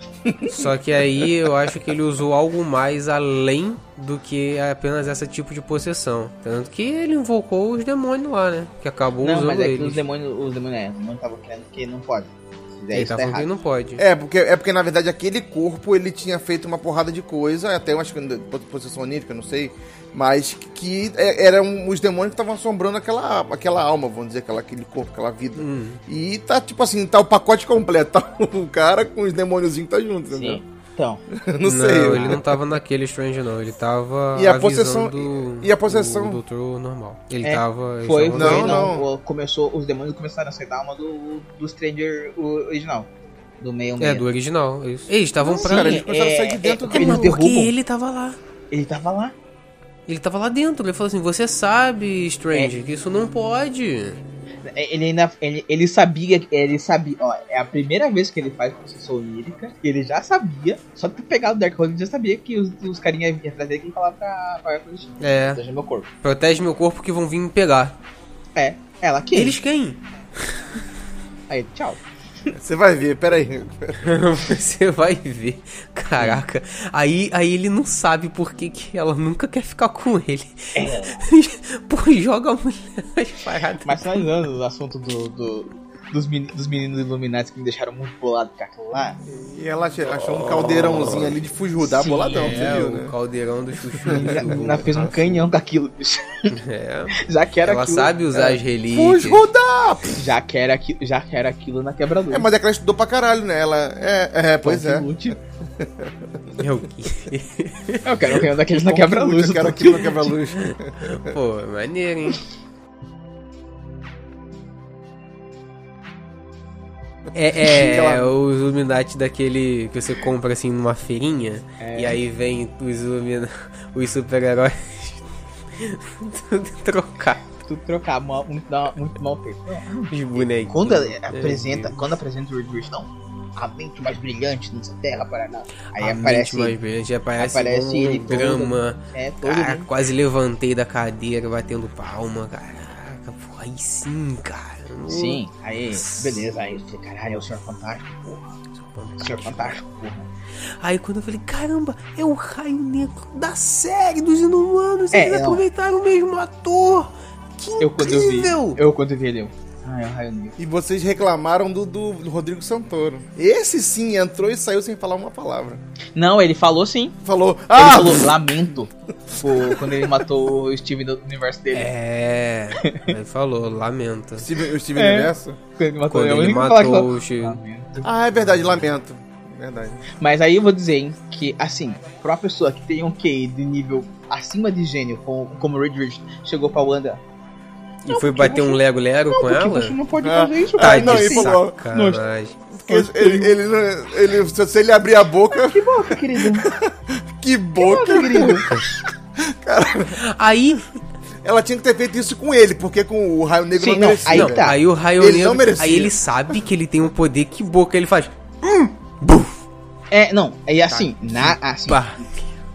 Só que aí eu acho que ele usou algo mais além do que apenas esse tipo de possessão. Tanto que ele invocou os demônios lá, né? Que acabou Não, mas usando é que os eles. demônios, os demônios, é, os demônios estavam querendo que não pode. Se fizer Ele isso, tá tá falando que errado. não pode. É, porque, é porque na verdade aquele corpo ele tinha feito uma porrada de coisa, até eu acho que po- possessão onírica, não sei, mas que é- eram os demônios que estavam assombrando aquela, aquela alma, vamos dizer, aquela, aquele corpo, aquela vida. Hum. E tá tipo assim, tá o pacote completo, tá o cara com os demôniozinhos tá junto, entendeu? Sim. Então, Não sei. né? ele não tava naquele Strange, não. Ele tava. E a avisando possessão- do- e a possessão- do doutor normal. Ele É, tava. foi, ele tava- não, foi, não, não. o- Começou, os demônios começaram a sair da alma do, do Stranger o- original. Do meio É, meio. do original. Isso. Eles estavam Não, pra. cara, ele. eles começaram a sair de dentro é, dele. eles derrubam. Ele... tava lá. tava lá. Ele tava lá dentro. Ele falou assim: Você sabe, Strange, que isso não pode. É, Ele ainda. Ele, ele sabia. Ele sabia. Ó, é a primeira vez que ele faz possessão lírica. Ele já sabia. Só de pegar o Dark Horse, ele já sabia que os, os carinhas iam atrás dele que iam falar pra. pra proteger É, meu corpo. protege meu corpo que vão vir me pegar. É, ela que. é. Eles quem? Aí, tchau. Você vai ver, peraí. Você vai ver. Caraca. Aí, aí ele não sabe por que, que ela nunca quer ficar com ele. Pô, joga a mulher as paradas. É. Mas finalizando o assunto do, do- dos, meni- dos meninos iluminados que me deixaram muito bolado com aquilo lá. E ela ach- achou um caldeirãozinho ali de fujudar Sim, boladão, É, você viu, o né? caldeirão do chuchu. Ela ela fez um canhão com aquilo, bicho. É. Já que era Ela aquilo. sabe usar as relíquias. Fujudar! Já que era aquilo, já que era aquilo na quebradura. É, mas é que ela estudou pra caralho, né? Ela. É, é, pois é. Útil. É o quê? Eu quero um canhão daqueles na Ponte quebra-luz. é. Eu quero tô- aquilo na quebra-luz. Pô, é maneiro, hein? É, é, é os Illuminati daquele que você compra assim numa feirinha É. e aí vem os, ilumina... os super-heróis tudo trocar Tu trocar mal- muito, da- muito mal feito. Não. os bonequinhos. Quando ela É, apresenta, quando apresenta o Virgão, a mente mais brilhante nessa terra, Paraná. Aí a aparece. mente mais brilhante, aparece, aparece um ele todo, drama. É, todo Cara, mundo. quase levantei da cadeira batendo palma, caraca, porra, aí sim, cara. Sim, aí, beleza. Aí eu falei, caralho, é o Senhor Fantástico, porra. O Senhor Fantástico, porra. Aí quando eu falei, caramba, é o raio negro da série dos inumanos, É, eles não. aproveitaram o mesmo ator. Que Eu quando eu vi. incrível! Eu quando eu vi ele, eu. Ah, é o Raio Negro. E vocês reclamaram do, do, do Rodrigo Santoro. Esse sim entrou e saiu sem falar uma palavra. Não, ele falou sim. Falou. Ele Ah! falou lamento. pô, quando ele matou o Steve do universo dele. É, ele falou, lamenta. O Steven, o Steven É. Universo? Quando ele matou, Quando é o ele único que fala que matou falou, o Steve. "Lamento". Ah, é verdade, lamento. Verdade. Mas aí eu vou dizer, hein, que assim, pra uma pessoa que tem um QI de nível acima de gênio, como, como o Ridge chegou pra Wanda. E foi bater um Lego Lero com Por que ela? você não pode Ah, fazer isso, ah, Tá cara? não, de ele falou, sacanagem. Porque Ele, ele, não- ele- se se ele abrir a boca, Que boca, querido. que boca! Que querido. Aí, Ela tinha que ter feito isso com ele, porque com o Raio Negro Sim, não, merecia, aí velho. tá. aí o raio Ele não negro, merecia. aí ele sabe que ele tem um poder, que boca ele faz. Hum, buf, É, não, é assim, Tá. na, assim, pá.